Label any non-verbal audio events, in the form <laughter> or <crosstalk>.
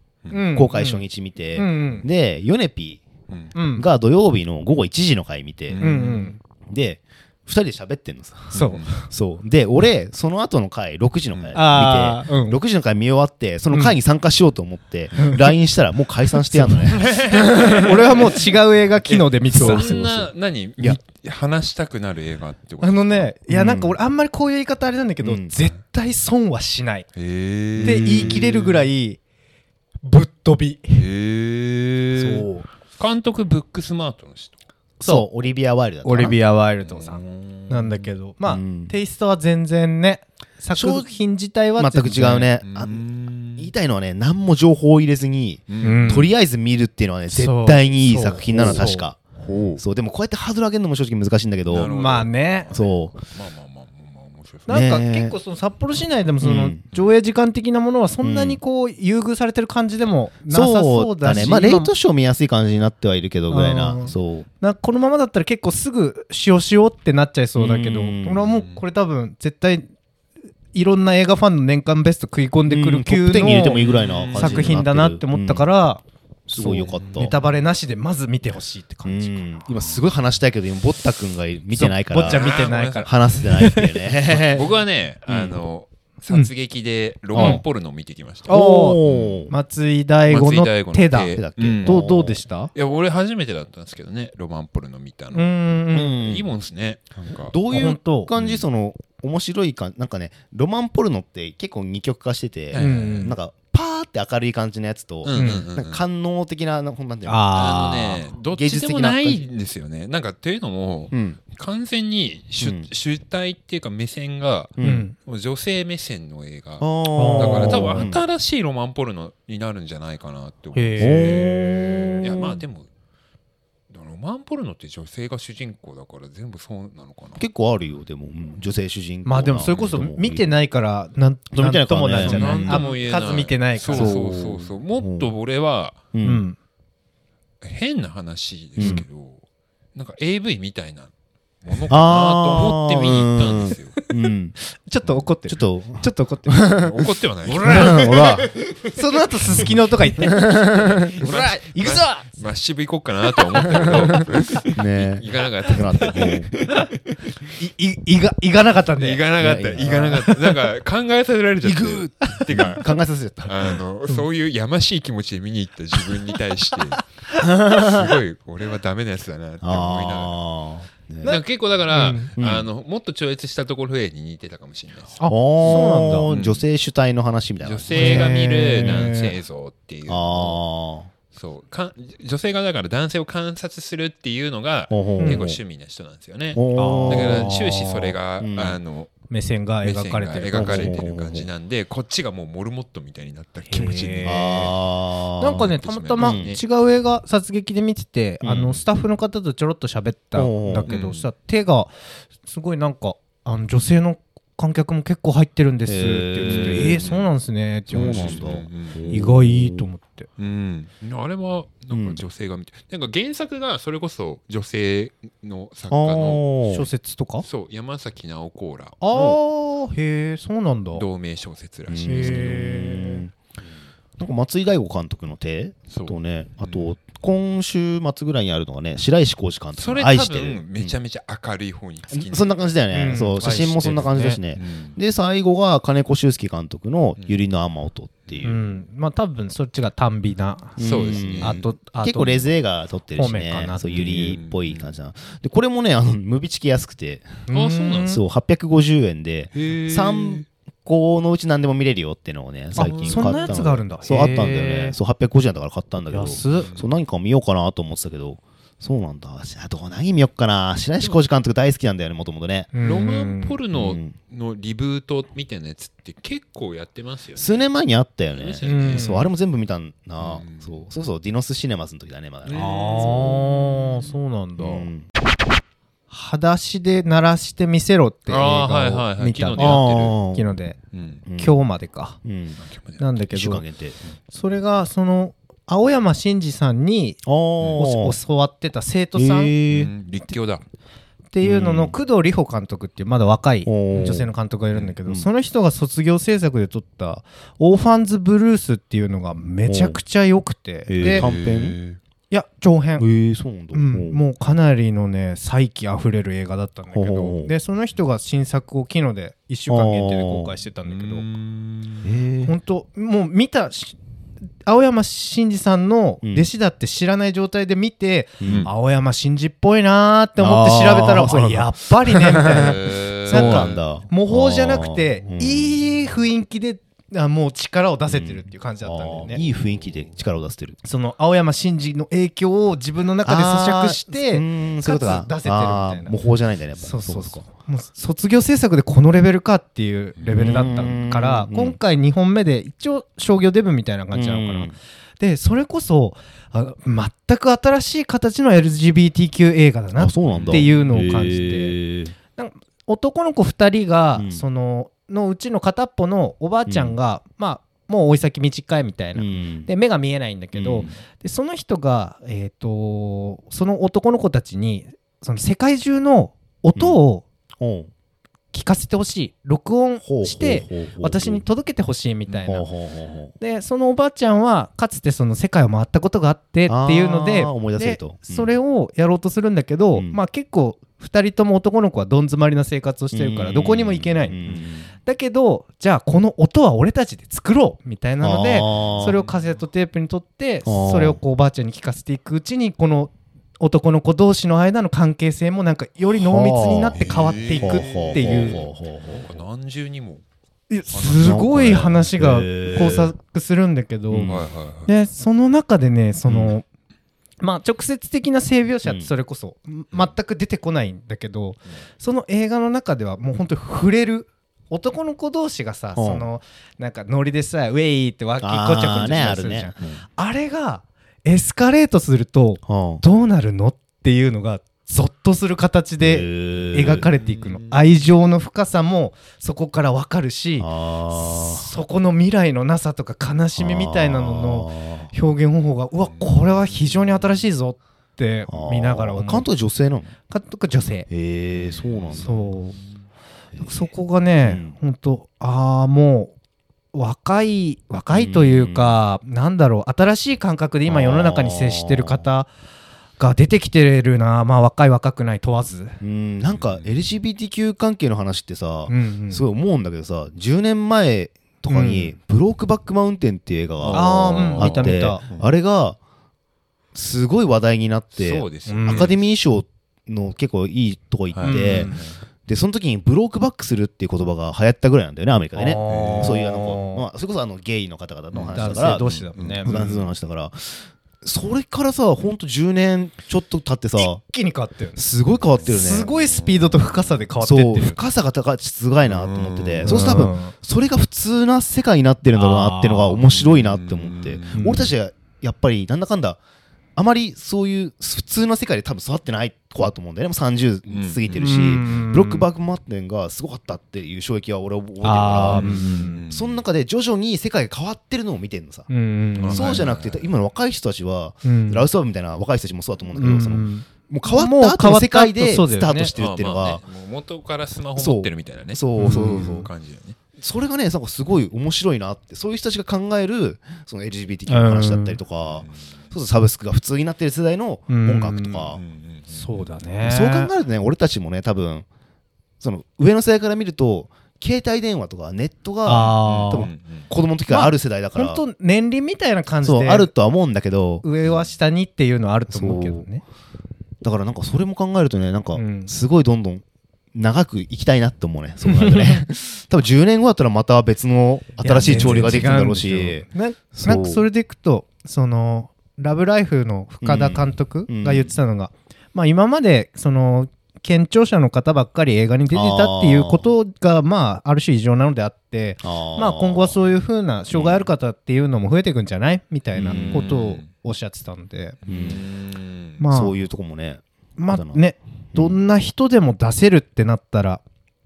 うん公開初日見て、うんうんでヨネピうんうんが土曜日の午後1時の回見て、うんうんで2人で喋ってんのさ <laughs> そうそうで俺その後の回6時の回見て、あーうん6時の回見終わってその回に参加しようと思って、LINE したらもう解散してやんのね <laughs> 俺はもう違う映画機能で見てたそうそんな何みや話したくなる映画ってことあのねいやなんかうん俺あんまりこういう言い方あれなんだけどうん絶対損はしないへーって言い切れるぐらいぶっ飛びへそえう監督ブックスマートの人そうオリビア・ワイルドだったオかなリビア・ワイルドさうんんなんだけどまあうんテイストは全然ね作品自体は全く違うね、あ言いたいのはね何も情報を入れずに、うんとりあえず見るっていうのはねそう絶対にいい作品なのはそう確かほそうでもこうやってハードル上げるのも正直難しいんだけどなるほどまあねそうまあまあまあまあ面白いですねなんかねえ結構その札幌市内でもそうのん上映時間的なものはそんなにこう優遇されてる感じでもなさそそううだだねしまあレイト今ショー見やすい感じになってはいるけどぐらいうんなそうなんかこのままだったら結構すぐしようしようってなっちゃいそうだけどうん俺はもうこれ多分絶対いろんな映画ファンの年間ベスト食い込んでくうんるトッ級プ10に入れてもいいのぐらいな感じになってる作品だなって思ったからすごい良かったネタバレなしでまず見てほしいってう感じん今すごい話したいけど今ボッタ君が見てないかそう坊ちゃんら見てないから話せてないっていうね僕はねあの殺撃でロマンポルノを見てきましたうんおー松井大悟松井大悟のの手だ手手だっうけんどうどうでしたいや俺初めてだったんですけどねロマンポルノ見たうのん <laughs> うんいいもんですねなんかどうい本う当感じその面白い感じなんかねロマンポルノって結構二極化してて、はいうんなんかパーって明るい感じのやつと、うんうんうんうんなんか官能的ななほんなんていうのああのあねどっちでもないんですよねなんかっていうのもうん完全に主,、うん主体っていうか目線がううんんもう女性目線の映画だあかーら多う分ん新しいロマンポルノになるんじゃないかなって思うんですよへいえやまあでもロマンポルノって女性が主人公だから全部そうなのかな結構あるよでも、うん女性主人公まあでもそれこそ見ていないからなん見てなないからねんともなんじゃないなんとも言えないあ数見てないからそううそうそうそうもっと俺はううんん変な話ですけど、なんか AV みたいなものかなと思って見に行ったんですようんちょっと怒ってちるょっとちょっと怒ってる怒ってはないほらその後すすきのとか言ってほら行くぞマッシブ行こうかなとは思ったけど <laughs> ね行かなかえったなってもう <laughs> いいいがいがなかったん行でかなかったいやい行かなかったなんか考えさせられちゃって行って <laughs> か考えさせちゃったあのそういうやましい気持ちで見に行った自分に対 <laughs> してすごい俺はダメなやつだなって思いながら。あーねなんか結構だから、うんうんあのもっと超越したところへに似てたかもしれないですあそうあー女性主体の話みたいな女性が見へるー男性像っていうああそうか女性がだから男性を観察するっていうのがほうほうほう結構趣味な人なんですよねおだーから終始それが、うんあの目線が描かれてる目線が描かれてる感じなんでこっちがもうモルモットみたいになった気持ちにへーあーなんかねたまたまうん違う映画殺撃で見てて、うんあのスタッフの方とちょろっと喋ったんだけおうおど、うしたら手がすごいなんかあの女性の観客も結構入ってるんですって言っててへーえー、そうなんですねって話そうなんしだてう意外いいと思ってうん、あれはなんか女性が見て、なんか原作がそれこそ女性の作あ家のー小説とかそう山崎直子らあーへえそうなんだ同名小説らしいんですけど、へなんか松井大吾監督の手そうとねうんあと今週末ぐらいにあるのがね白石浩二監そ督れの「多愛してる分」めちゃめちゃ明るい方に好きうんそんな感じだよね、うんそう写真もそんな感じだしねうんで最後が金子修介監督の「ゆりの雨音」っていうう、んまあ多分そっちが短美なそうですねうんあとあと結構レズ映画撮ってるし方面かねなってそういうゆりっぽい感じなでこれもねあのムビチケ安くて、あそうなんそう850円でへー3個のうち何でも見れるよってのをね最近買ったそんなやつがあるんだそうへあーったんだよねそう850円だから買ったんだけどそ安っう何か見ようかなと思ってたけどそうなんだあどこ何見よっかな白石浩二監督大好きなんだよねもともとねロマンポルノうんのリブートみたいなやつって結構やってますよね。数年前にあったよねですよねうんそうあれも全部見たんな、うんそうそうそうディノスシネマズの時だねまだねうんああそうなんだ、うん裸足で鳴らしてみせろって映あーはいはい画をはい見たの昨日ねあー昨日でうんうん今日までかうんなんだけ1週間ど限定それがその青山真司さんにあーお教わってた生徒さんっへうーん立教だ。ていうのうのん工藤里穂監督っていうまだ若いおー女性の監督がいるんだけうどんその人が卒業制作で撮った「オーファンズ・ブルース」っていうのがめちゃくちゃ良くておーで短編いや長え編ー、そうなんだ、うん、もうかなりのね再起あふれる映画だったんだけほうほうほどうでその人が新作を昨日で1週間限定で公開してたんだけど。どえー本当もう見たし青山真司さんのうん弟子だって知らない状態で見て、うん青山真司っぽいなーって思って調べたらあーそうなあんだやっぱりねみた <laughs> いなへーそうなんかなんだ模倣じゃなくてあーうんいい雰囲気であもう力を出せてるっていう感じだったんだよね。あーいい雰囲気で力を出せてるその青山真司の影響を自分の中で咀嚼しててかつ出せてるみたいな模倣じゃないんだよねやっぱそうそうそうかもう卒業制作でこのレベルかっていうレベルだったからうん今回2本目で一応商業デブみたいな感じなのかうんなでそれこそあ全く新しい形の LGBTQ 映画だなあそうなんだっていうのを感じてへー男の子2人がうんそののうちの片っぽのおばあちゃんがまあもう老い先短いみたいなうんで目が見えないんだけうどんでその人が、えー、とその男の子たちにその世界中の音をおう聞かせてほしい録音ほうしてほうほうほう私に届けてほしいみたいほうな。ほうほうほうでそのおばあちゃんはかつてその世界を回ったことがあってっていうのであー思い出せるとでうんそれをやろうとするんだけど、うんまあ、結構2人とも男の子はどん詰まりな生活をしてるからどこにも行けない、うんだけどじゃあこの音は俺たちで作ろうみたいなのであーそれをカセットテープに取ってあーそれをこうおばあちゃんに聞かせていくうちにこの男の子同士の間の関係性もなんかより濃密になって変わっていくっていうほほほほほなんか何重にも。いやすごい話が交錯するんだけどうんはいはいはい。でその中でねそのまあ直接的な性描写ってそれこそん全く出てこないんだけどその映画の中ではもう本当に触れる。男の子同士がさ、うんそのなんかノリでさ「ウェイ!」って脇こちゃあこーちねゃあするるじゃん、ねあれがエスカレートするとうんどうなるのっていうのがゾッとする形で描かれていくのうん愛情の深さもそこからわかるへしーあーそこの未来のなさとか悲しみみたいなのの表現方法がうわこれは非常に新しいぞってあー見ながら思う監督女性なの監督女性へえそうなんだそうそこがね、ほんとああもう若い若いというか、なんだろう新しい感覚で今世の中に接してる方が出てきてるなまあ若い若くない問わず、うんなんか LGBTQ 関係の話ってさうんうんすごい思うんだけどさ10年前とかにう「ブロークバックマウンテン」って映画があーうんあ見った見てたあれがすごい話題になってそうですうんアカデミー賞の結構いいとこ行っうてんでその時に「ブロークバックする」っていう言葉が流行ったぐらいなんだよねアメリカでねあーそういうあのこうまあそれこそあのゲイの方々の話だ男か性ら同士だもんね、フランスの話だからそれからさほんと10年ちょっと経ってさ一気に変わったよねすごい変わってるねすごいスピードと深さで変わってってるそうよね深さが高いすごいなと思ってうてんそうすると多分それが普通な世界になってるんだろうなっていうのが面白いなって思ってうん俺たちはやっぱりなんだかんだあまりそういう普通の世界で多分育ってない子だと思うんだよねもううん30過ぎてるしうんブロックバックマウンテンがすごかったっていう衝撃は俺は覚えてるあかーうんらその中で徐々に世界が変わってるのを見てるのさうんうんんそうじゃなくて今の若い人たちはうんラウスバブみたいな若い人たちもそうだと思うんだうけどんそのうんもう変わった後の世界でスタートしてるっていうのまあがまあねもう元からスマホ持ってるみたいなね。そうそうそうそんう感じだよね。それがねなんかすごい面白いなってそういう人たちが考えるその LGBTQ の話だったりとか、そうそうサブスクが普通になってる世代の音楽とかう、んそうだねそう考えるとね俺たちもね多分その上の世代から見ると携帯電話とかネットがああ多分子供の時からある世代だから、本当年輪みたいな感じそうであるとは思うんだけど上は下にっていうのはあると思うけどねだからなんかそれも考えるとねなんかうんすごいどんどん長く生きたいなって思 <laughs> うねそうなるとね多分10年後だったらまた別の新しい潮流ができるんだろいやう全然違しうんでしょそななうんんかそれでいくとそのラブライフの深田監督うんが言ってたのが、まあ今までその健聴者の方ばっかり映画に出てたっていうことがまあある種異常なのであってままあ今後はそういうふうな障害ある方っていうのも増えていくんじゃないみたいなことをおっしゃってたんでううんんまあそういうとこもねまあだなねどんな人でも出せるってなったら